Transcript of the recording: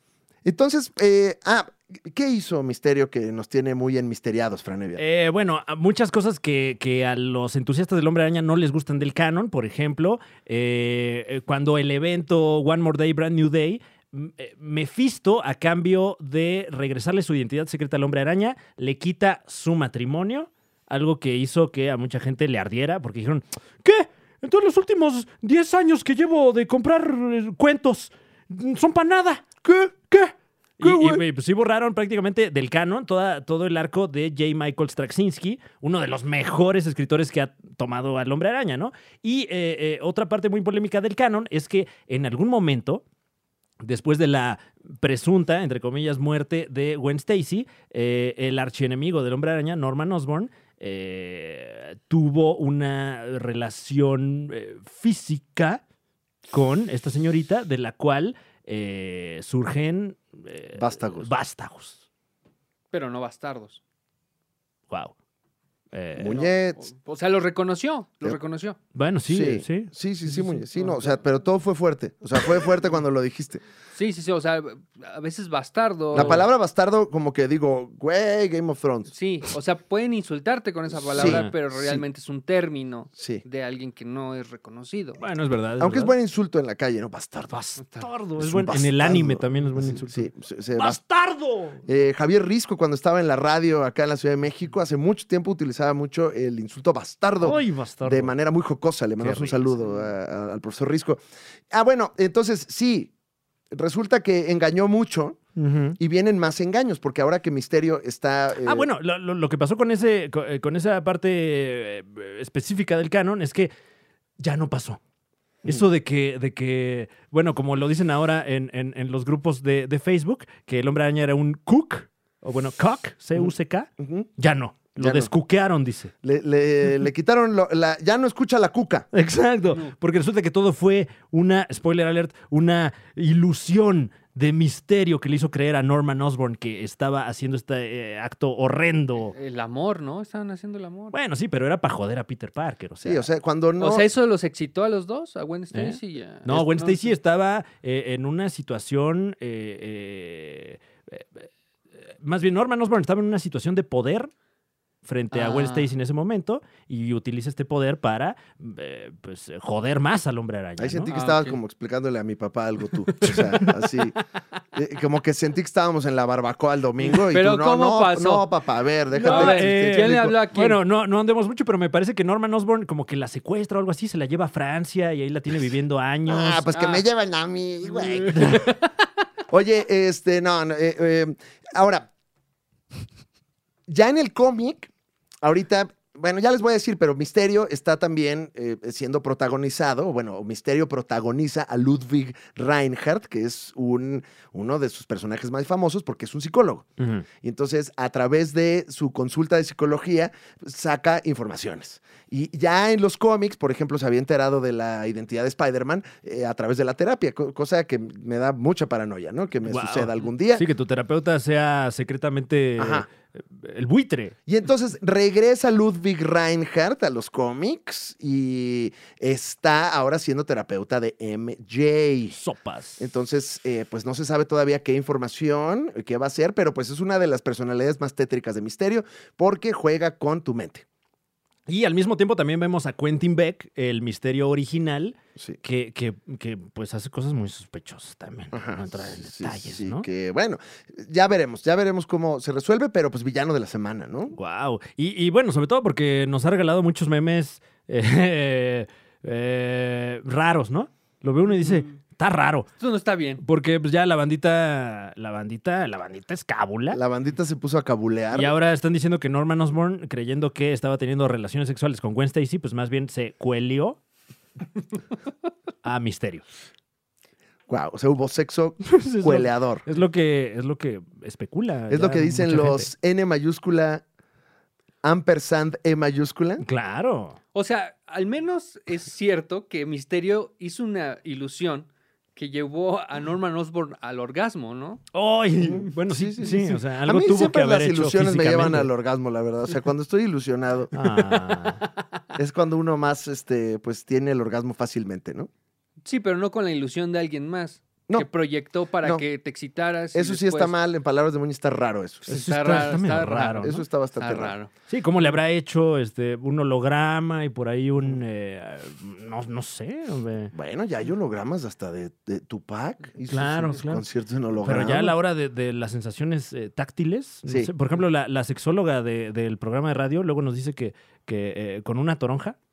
Entonces, eh, ah, ¿qué hizo Misterio que nos tiene muy enmisteriados, Franevia? Eh, bueno, a- muchas cosas que, que a los entusiastas del Hombre Araña no les gustan del canon, por ejemplo, eh, eh, cuando el evento One More Day, Brand New Day, m- eh, Mephisto, a cambio de regresarle su identidad secreta al Hombre Araña, le quita su matrimonio, algo que hizo que a mucha gente le ardiera, porque dijeron, ¿qué? Entonces los últimos 10 años que llevo de comprar eh, cuentos mm, son para nada. ¿Qué? ¿Qué? Y, ¿Qué, y, güey? y, pues, sí borraron prácticamente del canon toda, todo el arco de J. Michael Straczynski, uno de los mejores escritores que ha tomado al Hombre Araña, ¿no? Y eh, eh, otra parte muy polémica del canon es que en algún momento, después de la presunta, entre comillas, muerte de Gwen Stacy, eh, el archienemigo del Hombre Araña, Norman Osborn, eh, tuvo una relación eh, física con esta señorita, de la cual eh, surgen... eh, Vástagos. Vástagos. Pero no bastardos. Wow. Eh, Muy- No, Muñets. o, o sea, los reconoció, los Pero- reconoció. bueno, sí, sí. sí, sí, sí, sí, Muñe, sí. sí, no, o sea, pero todo fue fuerte, o sea, fue fuerte cuando lo dijiste. Sí, sí, sí, o sea, a veces bastardo. La palabra bastardo, como que digo, güey, Game of Thrones. Sí, o sea, pueden insultarte con esa palabra, Sí, pero sí. realmente es un término Sí. de alguien que no es reconocido. Bueno, es verdad. Aunque es verdad. buen insulto en la calle, ¿no? Bastardo. Bastardo. Es Es un buen, En el bastardo. anime también es buen Sí, insulto. Sí, se- se- bas- ¡Bastardo! Eh, Javier Risco, cuando estaba en la radio acá en la Ciudad de México, hace mucho tiempo utilizaba mucho el insulto bastardo. ¡Ay, bastardo! de manera muy jocosa. Le mandamos un rico, saludo a- a- al profesor Risco. Ah, bueno, entonces sí, resulta que engañó mucho Ujú. y vienen más engaños, porque ahora que Misterio está. eh, Ah, bueno, lo, lo- lo que pasó con, ese, co- eh, con esa parte eh, específica del canon es que ya no pasó. Mm. Eso de que, de que, bueno, como lo dicen ahora en, en- en los grupos de, de Facebook, que el hombre araña era un cook, o bueno, cock, C-U-C-K, ujú, ya no. Lo Ya no. descuquearon, dice. Le, le- le quitaron lo- la. Ya no escucha la cuca. Exacto, porque resulta que todo fue una, spoiler alert, una ilusión de misterio que le hizo creer a Norman Osborn que estaba haciendo este eh, acto horrendo. El amor, ¿no? Estaban haciendo el amor. Bueno, sí, pero era para joder a Peter Parker, o sea. Sí, o sea, cuando no. O sea, eso los excitó a los dos, a Gwen ¿Eh? Stacy y a... este, no, Gwen Stacy sí. estaba eh, en una situación, eh, eh, eh, eh, más bien Norman Osborn estaba en una situación de poder frente a Gwen Ah. Stacy en ese momento y utiliza este poder para, eh, pues, eh, joder más al hombre araña. Ahí ¿no? sentí que Ah, estabas ok. como explicándole a mi papá algo tú. O sea, así. eh, Como que sentí que estábamos en la barbacoa el domingo y Pero tú, no, ¿cómo no, pasó? no, papá, a ver, déjate. No, te- eh, te ¿quién le explico. habló a quién? Bueno, no, no andemos mucho, pero me parece que Norman Osborn como que la secuestra o algo así, se la lleva a Francia y ahí la tiene viviendo años. Ah, pues que Ah. me llevan a mí, güey. Oye, este, no, no, eh, eh, ahora, ya en el cómic, ahorita, bueno, ya les voy a decir, pero Misterio está también eh, siendo protagonizado, bueno, Misterio protagoniza a Ludwig Reinhardt, que es un, uno de sus personajes más famosos porque es un psicólogo. Ujú. Y entonces, a través de su consulta de psicología, saca informaciones. Y ya en los cómics, por ejemplo, se había enterado de la identidad de Spider-Man eh, a través de la terapia, co- cosa que me da mucha paranoia, ¿no? Que me Wow. suceda algún día. Sí, que tu terapeuta sea secretamente Ajá. eh, el buitre. Y entonces regresa Ludwig Reinhardt a los cómics y está ahora siendo terapeuta de MJ. Sopas. Entonces, eh, pues no se sabe todavía qué información, qué va a ser, pero pues es una de las personalidades más tétricas de Misterio porque juega con tu mente. y al mismo tiempo también vemos a Quentin Beck, el misterio original, Sí. que, que, que, pues hace cosas muy sospechosas también. Ajá, No entrar en sí, detalles, sí, ¿no? que bueno, ya veremos, ya veremos cómo se resuelve, pero pues villano de la semana, ¿no? Wow. Y, y bueno, sobre todo porque nos ha regalado muchos memes eh, eh, raros, ¿no? Lo ve uno y dice, Mm. está raro. Esto no está bien. Porque pues ya la bandita, la bandita, la bandita es cábula. La bandita se puso a cabulear. Y ahora están diciendo que Norman Osborn, creyendo que estaba teniendo relaciones sexuales con Gwen Stacy, pues más bien se cuelió a Misterio. Guau, o sea, hubo sexo Es lo- cueleador. Es lo que es lo que especula. Es lo ya que dicen mucha los N mayúscula, ampersand E mayúscula. gente. Claro. O sea, al menos es cierto que Misterio hizo una ilusión que llevó a Norman Osborn al orgasmo, ¿no? Ay, bueno, sí, sí, sí, sí, sí. o sea, A algo mí tuvo que siempre haber las hecho ilusiones me llevan físicamente. al orgasmo, la verdad. O sea, cuando estoy ilusionado Ah, es cuando uno más, este, pues tiene el orgasmo fácilmente, ¿no? Sí, pero no con la ilusión de alguien más. No. Que proyectó para No. que te excitaras. y Eso sí está después- mal, en palabras de Muñoz está raro eso. Eso Está pues está, raro, está medio está raro. raro, ¿no? Eso está bastante Está raro. Ah, raro. Sí, ¿cómo le habrá hecho este, un holograma y por ahí un. eh, no, no sé. hombre. Bueno, ya hay hologramas hasta de, de Tupac. Hizo Claro, sus claro. conciertos en holograma. Pero ya a la hora de, de las sensaciones eh, táctiles, no Sí. sé, por ejemplo, la, la sexóloga de- del programa de radio luego nos dice que, que eh, con una toronja